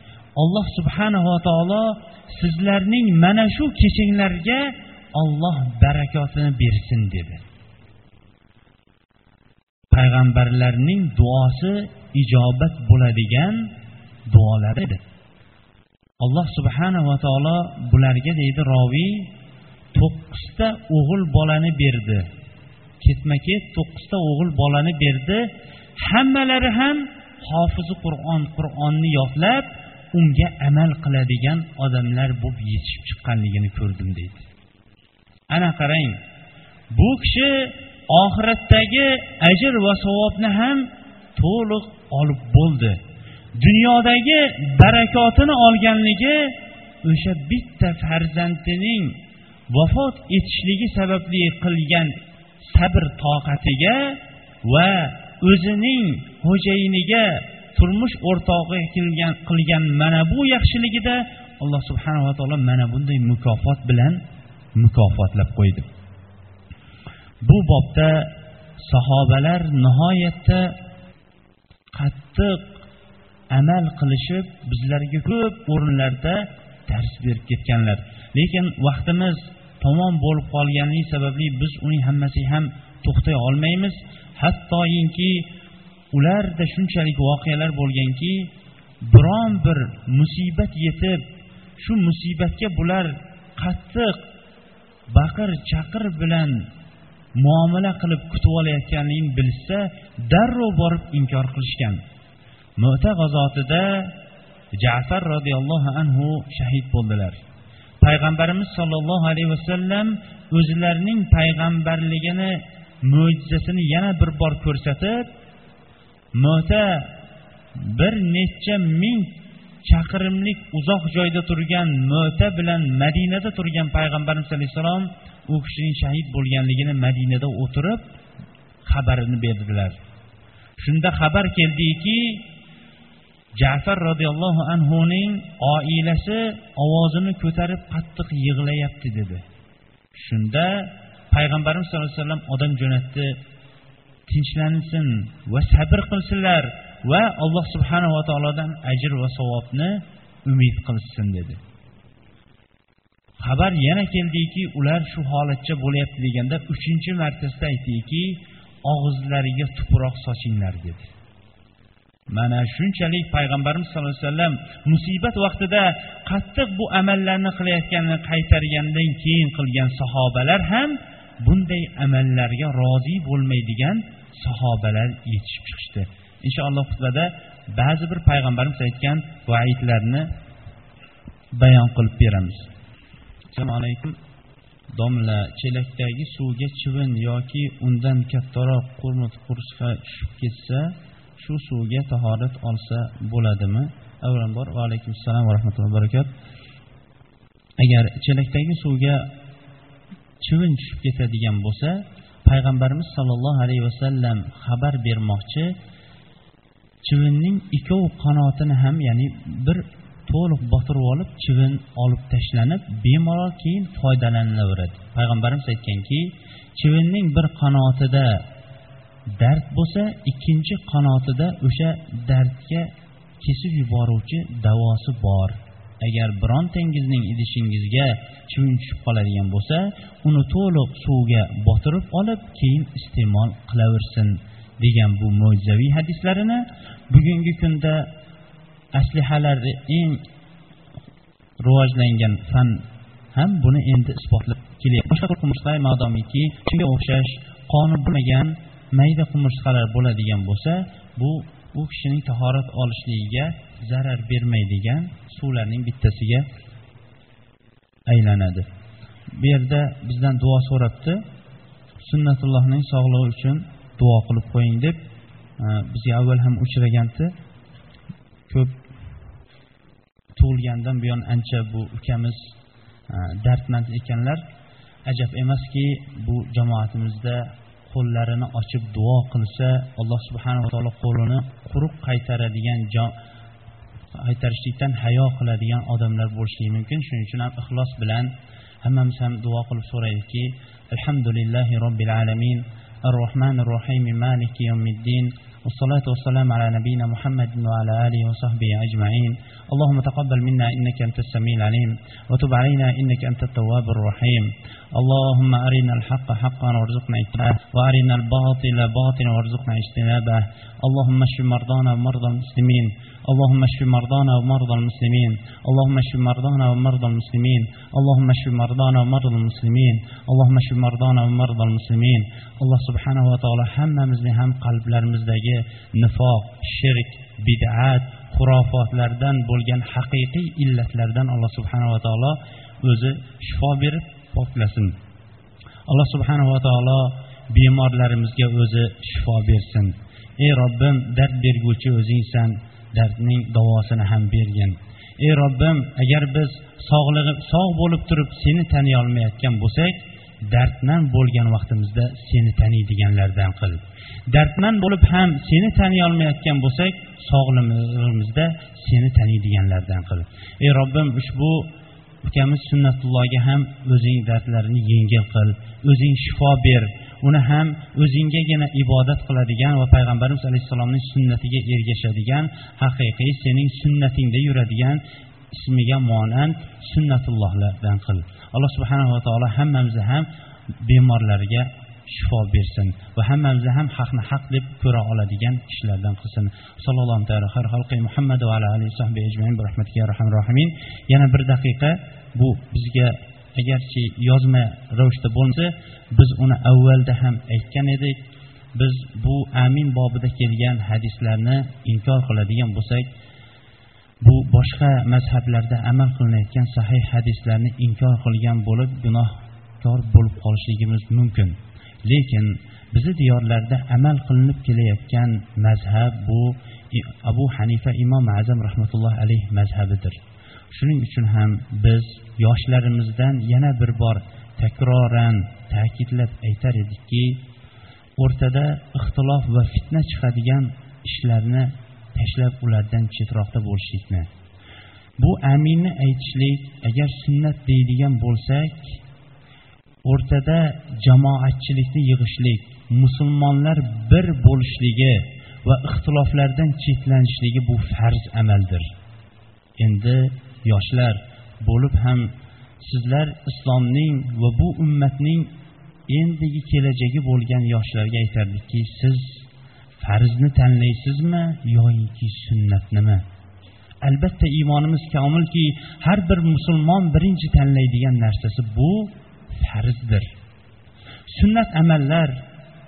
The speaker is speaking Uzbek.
alloh subhanava taolo sizlarning mana shu kechinglarga olloh barakotini bersin dedi. Payg'ambarlarning duosi ijobat bo'ladigan duolar edi alloh subhanava taolo bularga deydi roviy to'qqizta o'g'il bolani berdi. Ketma ket to'qqizta o'g'il bolani berdi. Hammalari ham hofizi qur'on qur'onni yodlab unga amal qiladigan odamlar bo'lib yetishib chiqqanligini ko'rdim deydi. Ana qarang bu kishi oxiratdagi ajr va savobni ham to'liq olib bo'ldi. Dunyodagi barakotini olganligi o'sha bitta farzandining vafot etishligi sababli qilgan sabr toqatiga va o'zining xo'jayiniga turmush o'rtog'i qilgan qilgan mana bu yaxshiligida alloh subhanava taolo mana bunday mukofot bilan mukofotlab qo'ydi. Bu bobda sahobalar nihoyatda qattiq amal qilishib bizlarga ko'p o'rinlarda dars berib ketganlar. Lekin vaqtimiz tamom bo'lib qolganligi sababli biz uning hammasiga ham to'xtay olmaymiz. Hattoyinki ularda shunchalik voqealar bo'lganki biron bir musibat yetib shu musibatga bular qattiq baqir chaqir bilan muomala qilib kutib olayotganligini bilishsa darrov borib inkor qilishgan. Mo'ta g'azotida jafar roziyallohu anhu shahid bo'ldilar. Payg'ambarimiz sollallohu alayhi vasallam o'zlarining payg'ambarligini mo'jizasini yana bir bor ko'rsatib mo'ta bir necha ming chaqirimlik uzoq joyda turgan mo'ta bilan madinada turgan payg'ambarimiz alayhissalom u kishining shahid bo'lganligini madinada o'tirib xabarini berdilar. Shunda xabar keldiki jafar roziyallohu anhuning oilasi ovozini ko'tarib qattiq yig'layapti dedi. Shunda payg'ambarimiz sallallohu alayhi vasallam odam jo'natdi. Tinchlansin va sabr qilsinlar va alloh subhanava taolodan ajr va savobni umid qilishsin dedi. Xabar yana keldiki ular shu holatcha bo'lyapti deganda uchinchi martasida aytdiki og'izlariga tuproq sochinglar dedi. Mana shunchalik payg'ambarimiz sallallohu alayhi vasallam musibat vaqtida qattiq bu amallarni qilayotganini qaytargandan keyin qilgan sahobalar ham bunday amallarga rozi bo'lmaydigan sahobalar yetishib chiqishdi. Inshaalloh xutbada ba'zi bir payg'ambarimiz aytgan vaidlarni bayon qilib beramiz. Assalomu alaykum. Domla chelakdagi suvga chivin yoki undan kattaroq qurmut qursiqa tushib ketsa shu suvga tahorat olsa bo'ladimi? Avvalambor va alaykum assalom va rahmatullohi barakat. Agar chelakdagi suvga chivin tushib ketadigan bo'lsa payg'ambarimiz sollallohu alayhi vasallam xabar bermoqchi chivinning ikkov qanotini ham ya'ni bir to'liq botirib olib chivin olib tashlanib bemalol keyin foydalanilaveradi payg'ambarimiz aytganki chivinning bir qanotida dard bo'lsa ikkinchi qanotida o'sha dardga kesib yuboruvchi davosi bor. Agar birontangizning idishingizga chivin tushib qoladigan bo'lsa uni to'liq suvga botirib olib keyin iste'mol qilaversin degan bu mo'jizaviy hadislarini bugungi kunda aslihalarni eng rivojlangan fan ham buni endi isbotlab kelyapti boshqa qurqinchlar modomiki shunga o'xshash qonun bo'lmagan mayda qumursqalar bo'ladigan bo'lsa bu u kishining tahorat olishligiga zarar bermaydigan suvlarning bittasiga aylanadi. Bu yerda bizdan duo so'rabdi. Sunnatullohning sog'lig'i uchun duo qilib qo'ying deb e, bizga avval ham uchragandi. Ko'p tug'ilgandan buyon ancha bu ukamiz e, dardmand ekanlar. Ajab emaski bu jamoatimizda qo'llarini ochib duo qilsa alloh subhanava taolo qo'lini quruq qaytaradigan qaytarishlikdan hayo qiladigan odamlar bo'lishligi mumkin. Shuning uchun ham ixlos bilan hammamiz ham duo qilib so'raydiki alhamdulillahi robbil alamin ar rohmanir مالك maliki yomiddin والصلاة والسلام على نبينا محمد وعلى آله وصحبه أجمعين. اللهم تقبل منا إنك أنت السميع العليم وتب علينا إنك أنت التواب الرحيم. اللهم أرنا الحق حقا وارزقنا اتباعه وأرنا الباطل باطلا وارزقنا اجتنابه. اللهم اشف مرضانا ومرضى المسلمين اللهم اشف مرضانا ومرضى المسلمين. اللهم اشف مرضانا ومرضى المسلمين. اللهم اشف مرضانا ومرضى المسلمين. اللهم اشف مرضانا ومرضى المسلمين. الله سبحانه وتعالى hammamizni ham qalblarimizdagi nifoq shirk bid'at xurofotlardan bo'lgan haqiqiy illatlardan alloh subhanava taolo o'zi shifo berib poklasin alloh subhanava taolo bemorlarimizga o'zi shifo bersin. Ey robbim dard berguvchi o'zingsan. Dardning davosini ham bergin. Ey robbim agar biz sog'lig'i sog' bo'lib turib seni taniy olmayotgan bo'lsak dardman bo'lgan vaqtimizda seni taniydiganlardan qil. Dardman bo'lib ham seni taniy olmayotgan bo'lsak sog'lig'imizda seni taniydiganlardan qil. Ey robbim ushbu ukamiz sunnatullohga ham o'zing dardlarini yengil qil o'zing shifo ber uni ham o'zinggagina ibodat qiladigan va payg'ambarimiz alayhissalomning sunnatiga ergashadigan haqiqiy sening sunnatingda yuradigan ismiga monand sunnatullohlardan qil. Alloh subhanava taolo hammamizni ham bemorlarga shifo bersin va hammamizni ham haqni haq deb ko'ra oladigan kishilardan qilsin. Sallallohu muhammad va yana bir daqiqa bu bizga agarchi yozma ravishda bo'lmasa biz uni avvalda ham aytgan edik. Biz bu amin bobida kelgan hadislarni inkor qiladigan bo'lsak bu boshqa mazhablarda amal qilinayotgan sahih hadislarni inkor qilgan bo'lib gunohkor bo'lib qolishligimiz mumkin. Lekin bizni diyorlarda amal qilinib kelayotgan mazhab bu abu hanifa imom azam rahmatullohi alayhi mazhabidir. Shuning uchun ham biz yoshlarimizdan yana bir bor takroran ta'kidlab aytar edikki o'rtada ixtilof va fitna chiqadigan ishlarni tashlab ulardan chetroqda bo'lishlikni. Bu aminni aytishlik agar sunnat deydigan bo'lsak o'rtada jamoatchilikni yig'ishlik musulmonlar bir bo'lishligi va ixtiloflardan chetlanishligi bu farz amaldir. Endi yoshlar bo'lib ham sizlar islomning va bu ummatning endigi kelajagi bo'lgan yoshlarga aytardikki siz farzni tanlaysizmi yoyinki sunnatnimi? Albatta iymonimiz komilki har bir musulmon birinchi tanlaydigan narsasi bu farzdir. Sunnat amallar